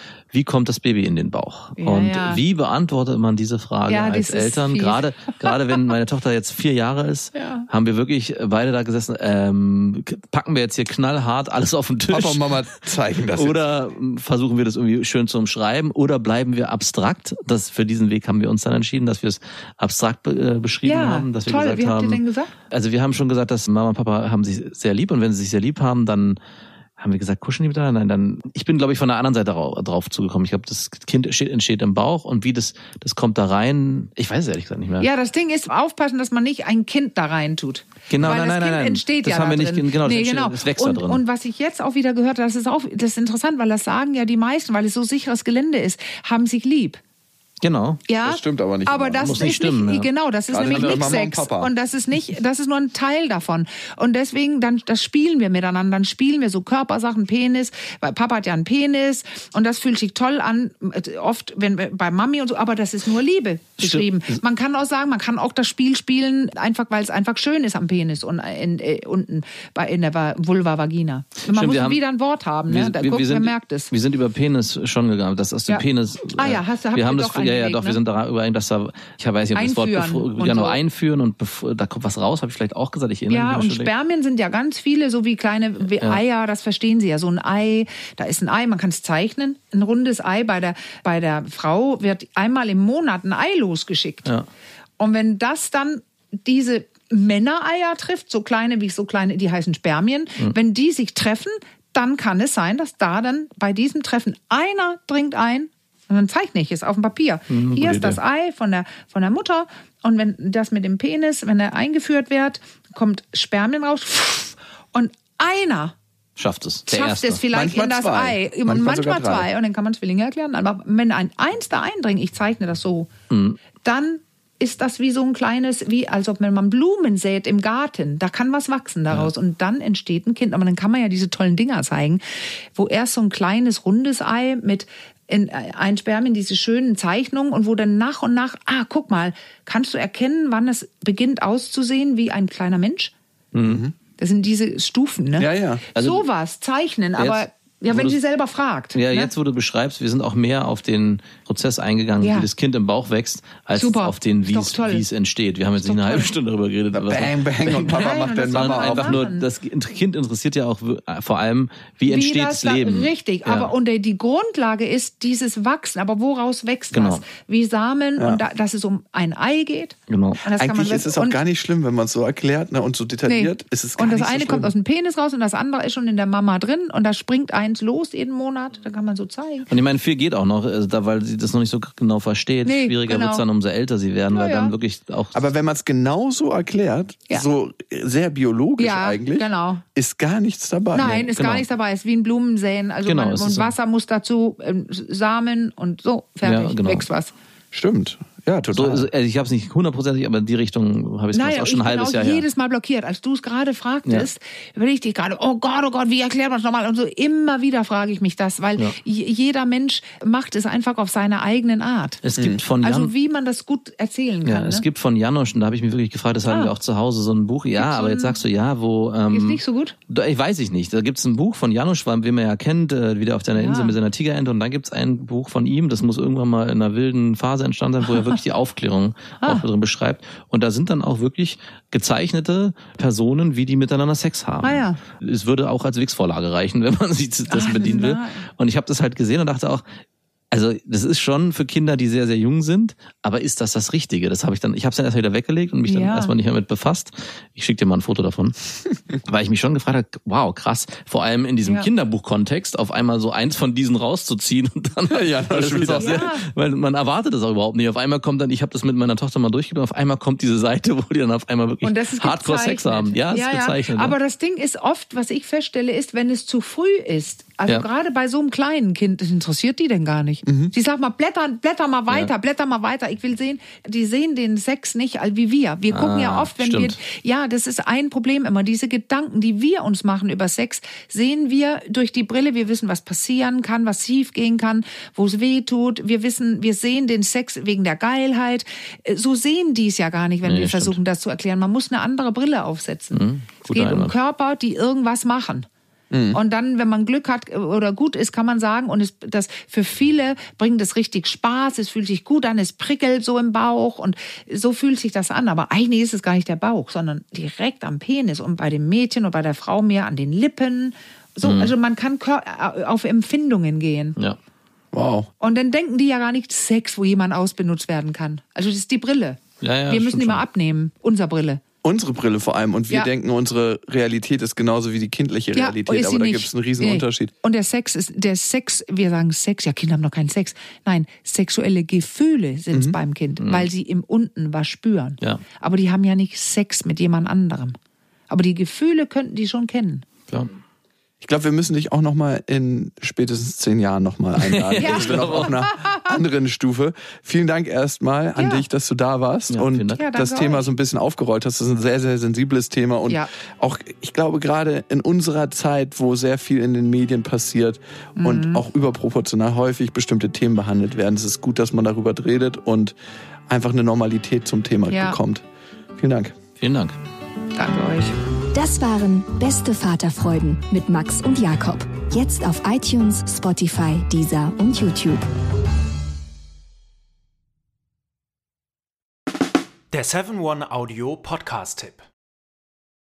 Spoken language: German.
wie kommt das Baby in den Bauch? Ja, und ja. wie beantwortet man diese Frage Ja, als Eltern? Gerade, gerade wenn meine Tochter jetzt vier Jahre ist, Ja. haben wir wirklich beide da gesessen, ähm, packen wir jetzt hier knallhart alles auf den Tisch. Papa und Mama zeigen das. Oder versuchen wir das irgendwie schön zu umschreiben oder bleiben wir abstrakt? Das, für diesen Weg haben wir uns dann entschieden, dass wir es abstrakt äh, beschrieben Ja, haben, dass wir toll. gesagt Wie habt haben, ihr denn gesagt? also wir haben schon gesagt, dass Mama und Papa haben sich sehr lieb und wenn sie sich sehr lieb haben, dann haben wir gesagt, kuscheln die miteinander? Nein, dann, ich bin, glaube ich, von der anderen Seite drauf, drauf zugekommen. Ich glaube, das Kind steht, entsteht im Bauch und wie das, das kommt da rein, ich weiß es ehrlich gesagt nicht mehr. Ja, das Ding ist, aufpassen, dass man nicht ein Kind da rein tut. Genau, Weil nein, das nein, Kind nein, entsteht Das ja haben da wir nicht- drin. genau, das nee, entsteht- genau. das wächst da und, drin. Und was ich jetzt auch wieder gehört habe, das ist auch, das ist interessant, weil das sagen ja die meisten, weil es so sicheres Gelände ist, haben sich lieb. Genau. Ja, Das stimmt aber nicht Aber immer. das Muss ist nicht stimmen, nicht, ja. genau, das ist Gerade nämlich nicht und Sex. Papa. Und das ist nicht, das ist nur ein Teil davon. Und deswegen, dann, das spielen wir miteinander. Dann spielen wir so Körpersachen, Penis, weil Papa hat ja einen Penis und das fühlt sich toll an, oft, wenn wir bei Mami und so, aber das ist nur Liebe beschrieben. Man kann auch sagen, man kann auch das Spiel spielen, einfach weil es einfach schön ist am Penis und in, äh, unten bei, in der Va- Vulva, Vagina. Man Stimmt, muss wir haben- wieder ein Wort haben, ne? Da guckt, wer merkt es. Wir sind über Penis schon gegangen, das aus dem Ja. Penis. Ah ja, äh, hast du- wir haben doch das, ja, ja, doch, wir ne? sind da überein, dass da, ich weiß nicht, ob das Wort Einführen bevor, und genau, so. einführen und da kommt was raus, habe ich vielleicht auch gesagt, ich erinnere Ja, mich und. Spermien sind ja ganz viele, so wie kleine wie Eier, das verstehen Sie ja. So ein Ei, da ist ein Ei, man kann es zeichnen. Ein rundes Ei bei der, bei der Frau wird einmal im Monat ein Ei losgeschickt. Ja. Und wenn das dann diese Männereier trifft, so kleine wie so kleine, die heißen Spermien, Hm. wenn die sich treffen, dann kann es sein, dass da dann bei diesem Treffen einer dringt ein und dann zeichne ich es auf dem Papier. Hm, Hier ist das Ei von der, von der Mutter und wenn das mit dem Penis, wenn er eingeführt wird, kommt Spermien raus und einer Schafft es. Der schafft Erste. es vielleicht Manchmal in das zwei. Ei. Und Manchmal manchmal, zwei. Und dann kann man Zwillinge erklären. Aber wenn ein Eins da eindringt, ich zeichne das so, Mhm. dann ist das wie so ein kleines, wie als ob wenn man Blumen sät im Garten. Da kann was wachsen daraus. Und dann entsteht ein Kind. Aber dann kann man ja diese tollen Dinger zeigen, wo erst so ein kleines, rundes Ei mit in ein Spermien, diese schönen Zeichnungen und wo dann nach und nach, ah, guck mal, kannst du erkennen, wann es beginnt auszusehen wie ein kleiner Mensch? Das sind diese Stufen, ne? Ja, ja. Also- Sowas, zeichnen, aber ja, wenn sie selber fragt. Ja, ne? jetzt, wo du beschreibst, wir sind auch mehr auf den Prozess eingegangen, Ja. wie das Kind im Bauch wächst, als Super. auf den, wie es, wie entsteht. Wir haben jetzt nicht eine halbe toll. Stunde darüber geredet. aber- Bang, bang und Papa Nein, macht den das Mama einfach nur, das Kind interessiert ja auch äh, vor allem, wie entsteht das da- Leben. Richtig, Ja. aber und die Grundlage ist dieses Wachsen. Aber woraus wächst Genau. das? Wie Samen und da, dass es um ein Ei geht. Genau. Und das kann man Eigentlich ist es auch gar nicht schlimm, wenn man es so erklärt ne, und so nee. detailliert. Ist es gar Und das nicht eine so kommt aus dem Penis raus und das andere ist schon in der Mama drin und da springt eins los jeden Monat. Da kann man so zeigen. Und ich meine, viel geht auch noch, also da, weil sie das noch nicht so genau versteht. Nee, Schwieriger genau. wird's dann, umso älter sie werden, Ja, weil dann ja. wirklich auch. Aber wenn man es genau so erklärt, Ja. so sehr biologisch Ja, eigentlich, genau. ist gar nichts dabei. Nein, ist genau. gar nichts dabei. Ist wie ein Blumensäen. Also Genau, man, es und ist so. Wasser muss dazu, ähm, Samen und so, fertig, Ja, genau. wächst was. Stimmt. Ja, so, total. also ich habe es nicht hundertprozentig, aber in die Richtung habe ich es Nein, auch schon ein halbes Jahr her. jedes Mal blockiert. Als du es gerade fragtest, überlegte ich gerade, oh Gott, oh Gott, wie erklärt man es nochmal? Und so immer wieder frage ich mich das, weil Ja. jeder Mensch macht es einfach auf seine eigenen Art. Es gibt von Jan, Also wie man das gut erzählen kann. ja, ne? es gibt von Janosch, und da habe ich mich wirklich gefragt, das haben Ah. wir auch zu Hause so ein Buch. Ja, Gibt's so aber jetzt sagst du ja, wo. Ähm, Ist nicht so gut? Ich weiß ich nicht. Da gibt's ein Buch von Janusz, wie man ja kennt, äh, wieder auf deiner Ja. Insel mit seiner Tigerente. Und dann gibt's ein Buch von ihm, das muss irgendwann mal in einer wilden Phase entstanden sein, wo er wirklich die Aufklärung Ah. auch drin beschreibt. Und da sind dann auch wirklich gezeichnete Personen, wie die miteinander Sex haben. Ah ja. Es würde auch als Wix-Vorlage reichen, wenn man sich das Ach, bedienen will. Und ich habe das halt gesehen und dachte auch, also das ist schon für Kinder, die sehr, sehr jung sind, aber ist das das Richtige? Das habe ich dann, ich habe es dann erst wieder weggelegt und mich dann Ja. erstmal nicht mehr mit befasst. Ich schicke dir mal ein Foto davon, weil ich mich schon gefragt habe, wow, krass, vor allem in diesem Ja. Kinderbuchkontext auf einmal so eins von diesen rauszuziehen und dann, Ja, das ist auch sehr, Ja. weil man erwartet das auch überhaupt nicht. Auf einmal kommt dann, ich habe das mit meiner Tochter mal durchgegangen, auf einmal kommt diese Seite, wo die dann auf einmal wirklich Und das ist Hardcore Sex gezeichnet. haben. Ja, ist gezeichnet. Aber das Ding ist oft, was ich feststelle, ist, wenn es zu früh ist. Also Ja. gerade bei so einem kleinen Kind, das interessiert die denn gar nicht. Mhm. Die sagt mal, blätter, blätter mal weiter, blätter mal weiter. Ich will sehen, die sehen den Sex nicht wie wir. Wir gucken ja Ah, oft, wenn stimmt. wir, ja, das ist ein Problem immer. Diese Gedanken, die wir uns machen über Sex, sehen wir durch die Brille. Wir wissen, was passieren kann, was schief gehen kann, wo es weh tut. Wir wissen, wir sehen den Sex wegen der Geilheit. Äh, So sehen die es ja gar nicht, wenn Nee, wir stimmt. versuchen, das zu erklären. Man muss eine andere Brille aufsetzen. es Mhm. guter geht um Einwand. Körper, die irgendwas machen. Mhm. Und dann, wenn man Glück hat oder gut ist, kann man sagen, und es, das für viele bringt es richtig Spaß, es fühlt sich gut an, es prickelt so im Bauch und so fühlt sich das an. Aber eigentlich ist es gar nicht der Bauch, sondern direkt am Penis und bei dem Mädchen und bei der Frau mehr an den Lippen. So, Mhm. also man kann äh, auf Empfindungen gehen. ja. wow. Und dann denken die ja gar nicht Sex, wo jemand ausbenutzt werden kann. Also das ist die Brille. Ja, ja, Wir müssen die mal abnehmen, unsere Brille. Unsere Brille vor allem und wir Ja. denken, unsere Realität ist genauso wie die kindliche Ja, Realität, ist sie aber da gibt es einen riesen Nee. Unterschied. Und der Sex ist, der Sex, wir sagen Sex, ja, Kinder haben noch keinen Sex. Nein, sexuelle Gefühle sind Mhm. es beim Kind, weil sie im Unten was spüren. Ja. Aber die haben ja nicht Sex mit jemand anderem. Aber die Gefühle könnten die schon kennen. Klar. Ich glaube, wir müssen dich auch noch mal in spätestens zehn Jahren noch mal einladen. Ja. Das wird auch auf einer anderen Stufe. Vielen Dank erstmal an Ja. dich, dass du da warst Ja, und das Thema euch. so ein bisschen aufgerollt hast. Das ist ein sehr, sehr sensibles Thema und Ja. auch, ich glaube, gerade in unserer Zeit, wo sehr viel in den Medien passiert Mhm. und auch überproportional häufig bestimmte Themen behandelt werden, es ist gut, dass man darüber redet und einfach eine Normalität zum Thema Ja. bekommt. Vielen Dank. Vielen Dank. Danke euch. Das waren Beste Vaterfreuden mit Max und Jakob. Jetzt auf iTunes, Spotify, Deezer und YouTube. Der 7-One Audio Podcast-Tipp.